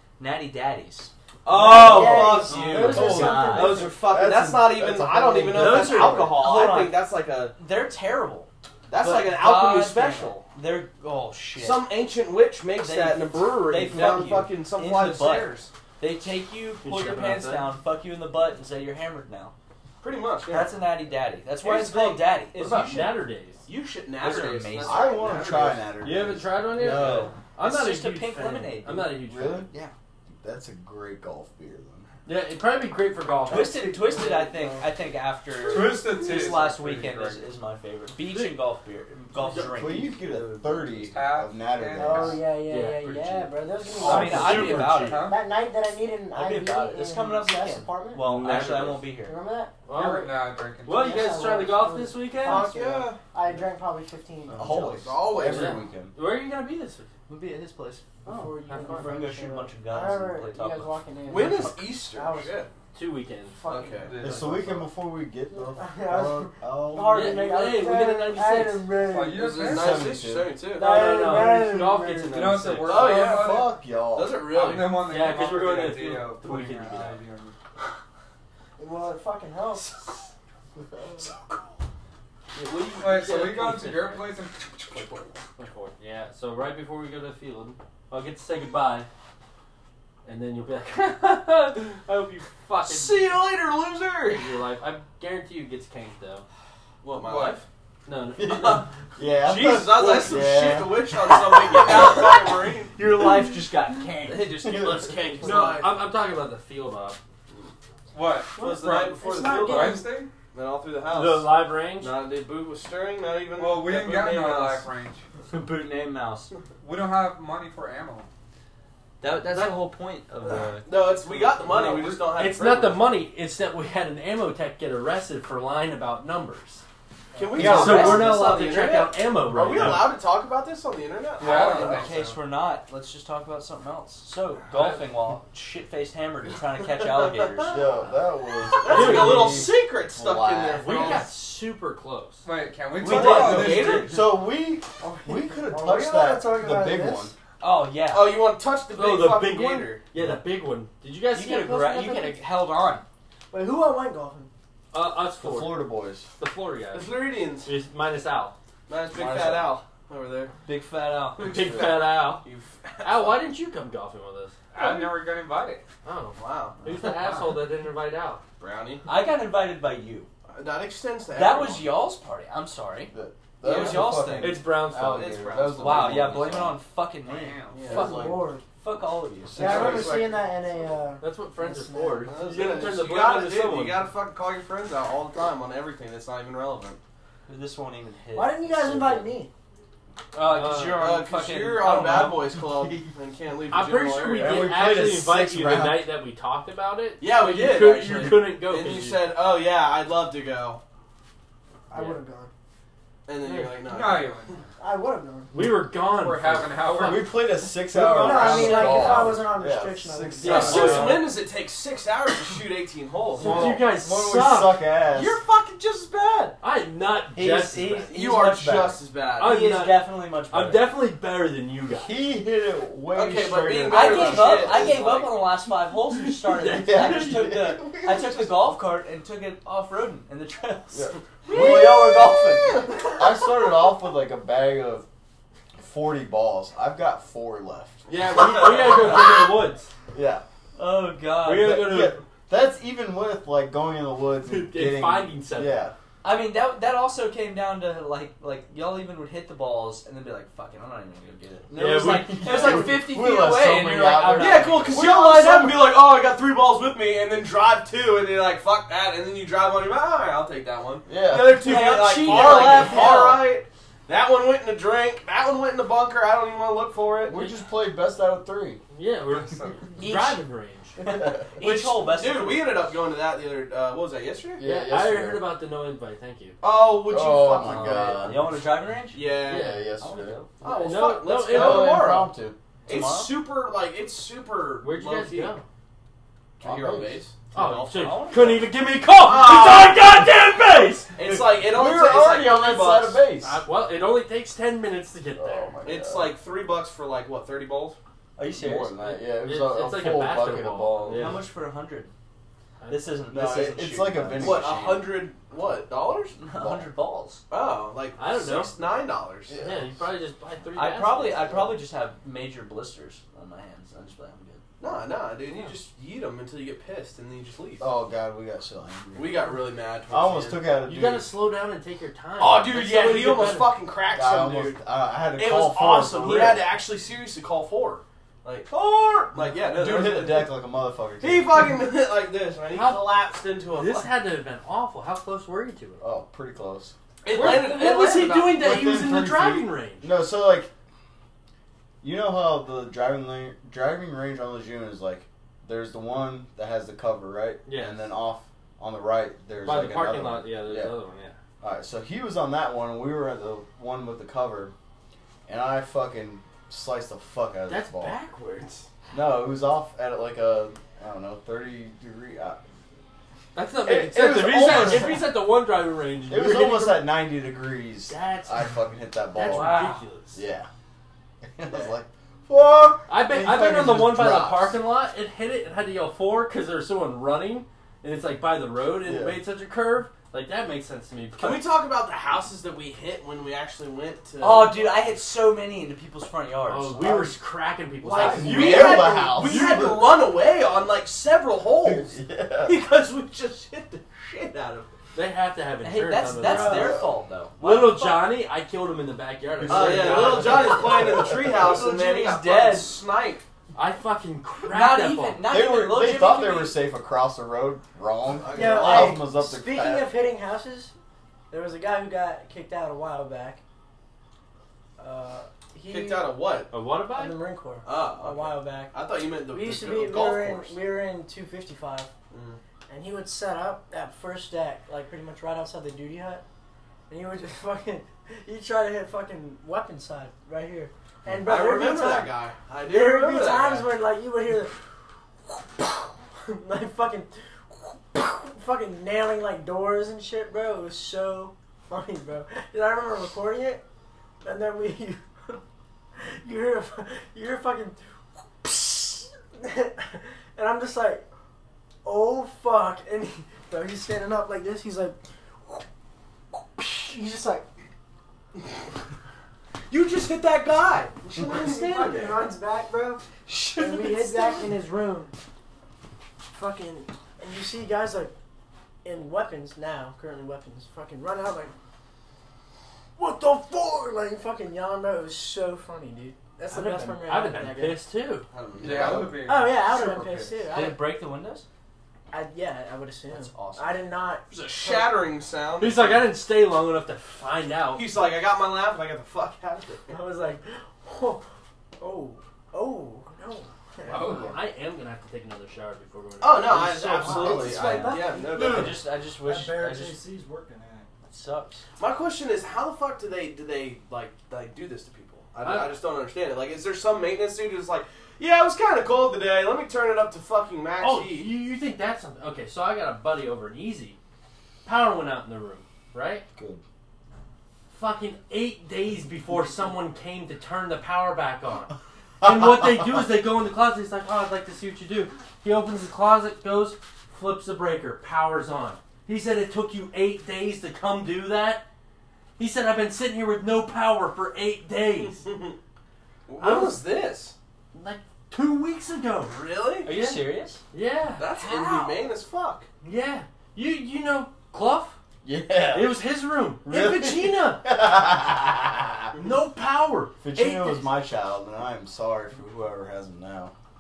Natty Daddies. Oh, Yes. fuck you. Those are Oh, something- those are fucking. That's, That's a- not even. that's a I don't even know if Those that's are- alcohol. hold I on. think that's like a. They're terrible. That's But like an alchemy God special. damn it. They're oh shit. Some ancient witch makes They- that in a brewery. they and fuck found you fucking some in flight the of butt. stairs. They take you, You pull sure your about pants that? down, fuck you in the butt, and say you're hammered now. Pretty much. Yeah. That's a natty daddy. That's why Here's it's the thing. called daddy. It's about Natterdays. you should Those are natter amazing. I want to try Natty. You haven't tried one yet? No, I'm It's not just a, a huge pink fan. lemonade. I'm not a huge really? fan. Yeah. That's a great golf beer. Then. Yeah, it'd probably be great for golf. Twisted, twisted. I think, I think after Twisted Tea this is last pretty weekend great. is, is my favorite. Beach and golf beer, golf Well, drink. you could get a thirty Half of Natty. and- Oh yeah, yeah, Yeah, yeah, yeah, pretty cheap. bro. Those are gonna be I mean, awesome. I'd be Super about it, cheap. huh? That night that I needed an I'll be IV about it. It's in coming up Jeff's weekend. apartment. Well, actually, I Natterdays. won't be here. Remember that? We're Well, not drinking. well, you guys try the golf this weekend? Fuck yeah. I drank probably 15. Holy, shots always every Yeah. weekend. Where are you gonna be this weekend? We'll be at his place. Before you have even fun. We're gonna go shoot a showed up. bunch of I guns and remember play you top guys gun. walking in. When is Easter? I was- Shit. Two weekends. Fucking Okay. It's the weekend before we get the Oh, Yeah. fuck out. hard to Yeah, make. hey, we get a 96. Well, you just This is nice. nice. 96, No, 72. no, no. Man, golf man. gets in You know what's the 96. worst? Oh, yeah, part about it? Fuck y'all. Does it I'm really? the one that Yeah, came 'cause up we're with going the to- idea of the putting weekend your to get out. ID on you. Well, it fucking helps. So cool. Yeah, we- Wait, so yeah, we go to your right? place and Yeah, so right before we go to the field, I'll get to say goodbye. And then you'll be like, I hope you fucking See you later, loser. live your life. I guarantee you it gets canked though. What my What? life? No, no. Yeah. I Jesus, I thought- was like some yeah. shit to witch on somebody getting out of the fucking marine. Your life just got canned. They just get less canked. No, Life. I'm, I'm talking about the field up. what? Was the Right. night before It's the not field getting- lights, Wednesday? then all through the The house. live range? Not a boot was stirring. Not even. Well, we that ain't boot got made no us. life range. Boot name mouse. We don't have money for ammo. That, that's the whole point of the. No, it's we got the money. No, we just don't have. It's not the privilege. money, it's that we had an ammo tech get arrested for lying about numbers. Can we? Yeah, talk so about we're not this allowed Oh, on the to check internet? out ammo right Are we now. allowed to talk about this on the internet? Yeah, I don't don't think In know. so. case we're not, let's just talk about something else. So, golfing while shit faced hammered and trying to catch alligators. Yo, that was. That's like a little pretty- secret stuck in there. We bro. got super close. Wait, can we We talk did, about the this? gator? dude? So we Oh, we could have Are we touched allowed that to talk the about big this? one. Oh, yeah. Oh, you want to touch the big Oh, the fucking big one? gator? Yeah, the big one. Did you guys you see it? could have you could have held on. Wait, who all went golfing? Uh, us The four. Florida boys. The floor The guys. Floridians. Is minus Al. Nice big Mars fat up. owl over there. Big fat Al. Big fat Al. You. Al, why didn't you come golfing with us? I never got invited. Oh, Wow. who's the asshole that didn't invite Al? Brownie. I got invited by you. Uh, That extends to. That everyone. was y'all's party. I'm sorry. That Yeah, it was y'all's fucking thing. It's Brown's fault. alligator. It's That Brown's was the Wow, big yeah, one. blame it on fucking me. Damn. Yeah, Fuck. Lord. Fuck all of you. Yeah, I remember It's like- seeing that in a. Uh, That's what friends are Yes, for. man. That's You gotta it. turn You the blame gotta onto do it. someone. You gotta fucking call your friends out all the time on everything that's not even relevant. This won't even hit. why didn't you guys So invite good. me? Uh, because Uh, you're on Because fucking. you're I on don't Bad know. Boys Club and can't leave. the I'm pretty general sure we area. And did we played a actually invite six you round. the night that we talked about it. Yeah, we But did. You, could, actually. you couldn't go. and 'cause you said, "Oh yeah, I'd love to go," I Yeah. would have gone. and then you're like, "No." No, you wouldn't. I would have gone. we were gone For half an hour. We played a six No, hour. I mean like if I round. wasn't on Yeah, restriction, I would six Yeah, Yeah, since well- when does it take six hours to shoot 18 holes? Since you guys When we suck. suck ass. You're fucking just as bad. I'm not He's- just. he's- bad. you are much just better. as bad. I'm He is not- definitely much better. I'm definitely better than you guys. he hit it way Okay, but straighter. being than I better gave than up. shit I is gave like- up on the last five holes and started. Yeah. I just took the. I took the golf cart and took it off roading in the trails. Yeah. We all were golfing. I started off with like a bag of 40 balls. I've got four left. Yeah, we, we gotta go back in the woods. Yeah. Oh god. We gotta go to Yeah, That's even with like going in the woods and and getting. finding something. yeah. I mean that that also came down to like like y'all even would hit the balls and then be like fuck it I'm not even gonna go get it. And it Yeah, was we- Oh, like it was like 50 we feet left away so and many you're like out I'm there. not Yeah, even cool. gonna Cause go. you will line up and be like, "Oh, I got three balls with me," and then drive two, and then you're like, "Fuck that," and then you drive one. You're like, "All right, I'll take that one." The Yeah. other two Yeah, went like cheating. far Like left, hell. far right. That one went in a drink. That one went in the bunker. I don't even want to look for it. We just played best out of three. Yeah, we're Each- driving range. each hole best Dude, we ended up going to that the other. Uh, what was that yesterday? Yeah, I yesterday. heard about the no invite. Thank you. Oh, would you Oh, fucking? my God. Y'all want a driving range? Yeah. Yeah, I wanna yesterday. go. Oh, well, no, fuck, no, let's it- go. Oh, tomorrow. impromptu. Tomorrow? It's super like it's super. Where'd you low guys key. go? To your own base. Oh, I wanna shit. go. couldn't even give me a call. It's Ah. on goddamn base. It's like it We only were takes already like on three that side of bucks. base. Uh, well, it only takes ten minutes to get there. Oh my god. It's like three bucks for like what thirty bowls. Are you more serious? than that. Yeah, it was It's- a, it's a like a full basketball. bucket of balls. Yeah. How much for a hundred? I- This isn't. No, this it- isn't it's shooting like a guns. vending What a machine. hundred what dollars? A hundred balls. Oh, like I don't know. six nine dollars. Yeah. Yeah, you probably just buy three. I probably I baskets. probably just have major blisters on my hands. I'm just like I'm good. Nah, nah, dude. You Yeah. just eat them until you get pissed and then you just leave. Oh god, we got so angry. We got really mad. towards I almost the end. took out a dude. You gotta slow down and take your time. Oh, dude, That's the yeah, way he you almost get better. fucking cracked I some almost. dude. I, I had to It call was for awesome. for He real. had to actually seriously call four. Like four. Like yeah, no, that Dude was hit it. the deck like a motherfucker. too. He fucking hit like this, man. He How- collapsed into a. This fu- had to have been awful. How close were you to it? Oh, pretty close. It Where- landed- what it was he landed about- doing that he within was in the 30 driving feet. range? No, so like, you know how the driving lane, driving range on Lejeune is like, there's the one that has the cover, right? Yes. And then off on the right, there's By like the parking another lot. One. Yeah, there's Yeah. another one. Yeah. All right, so he was on that one, and we were at the one with the cover, and I fucking sliced the fuck out of That's this ball. backwards. No, it was off at like a I don't know thirty degree. Uh, That's not It- making it sense. was If he's, at, almost- if he's at the one driving range, it was almost at ninety degrees. That's I fucking hit that that's ball. Wow. ridiculous. Yeah. I was like, fuck. I bet And I bet fucking on the just one by the drops. parking lot, it hit it and had to yell four because there was someone running, and it's like by the road and Yeah. it made such a curve. Like that makes sense to me. Can we but- talk about the houses that we hit when we actually went to? Oh, dude, I hit so many into people's front yards. oh, we were cracking people's Like, eyes. You we nailed had the to- house. We You had to were- run away on like several holes yeah. because we just hit the shit out of it. They have to have insurance. Hey, that's on those that's roads. their fault though. Little Johnny, I killed him in the backyard. Oh Sure. yeah, little Johnny's playing in the treehouse and then Jimmy's dead. he's dead sniped. I fucking cracked Not that even, ball. not They even. were. Little They Jimmy thought could they be- were safe across the road. Wrong. Yeah, a lot hey, of them was up there. Speaking of hitting houses, there was a guy who got kicked out a while back. Uh, he Kicked out of what? A what about in the Marine Corps Oh, a okay. while back. I thought you meant the, we used the to be we golf were, in, course. we were in 255, Mm. and he would set up that first deck, like pretty much right outside the duty hut, and he would just fucking he try to hit fucking weapon side right here. And bro, I there would be remember that time- guy. I do There would remember be that times guy. where like you would hear the like fucking fucking nailing like doors and shit, bro. It was so funny, bro. Dude, I remember recording it, and then we you, hear a, fu- you hear a fucking and I'm just like, oh fuck, and he, bro, he's standing up like this. He's like, he's just like. You just hit that guy. You He shouldn't have been standing fucking there. runs back, bro. Shouldn't And have we been hid back standing in his room. Fucking, and you see guys like in weapons now, currently weapons, fucking run out like, what the fuck? Like fucking yelling, bro. It was so funny, dude. That's the I'd have best been- memory I'd I've have ever been had. pissed too. Yeah, I would be. Oh yeah, I would have super been pissed too. pissed. I, Did it break the windows? I, yeah, I would assume. That's awesome. I did not. It was a shattering sound. He's like, I didn't stay long enough to find out. He's like, I got my laugh and I got the fuck out of it. I was like, oh, oh, oh no. Oh. I am gonna have to take another shower before going. Oh no, It's so I, hot. absolutely. It's I, like- yeah, no I doubt. just I just wish I Barrett just JC's working at it sucks. My question is, how the fuck do they do they like like do this to people? I, I- I just don't understand it. Like, is there some maintenance dude who's like, yeah, it was kind of cold today. Let me turn it up to fucking max Oh, heat. you, you think that's something? Okay, so I got a buddy over in Easy. Power went out in the room, right? Good. Fucking eight days before someone came to turn the power back on. And what they do is they go in the closet. He's like, "Oh, I'd like to see what you do." He opens the closet, goes, flips the breaker, powers on. He said it took you eight days to come do that. He said I've been sitting here with no power for eight days, when was this? like two weeks ago. Really? Are you Yeah. serious? Yeah, That's How? inhumane as fuck. yeah. You you know Clough? It Yeah. was his room Really? in Pacina. No power. Ficino Eight- was my child, and I am sorry for whoever has him now.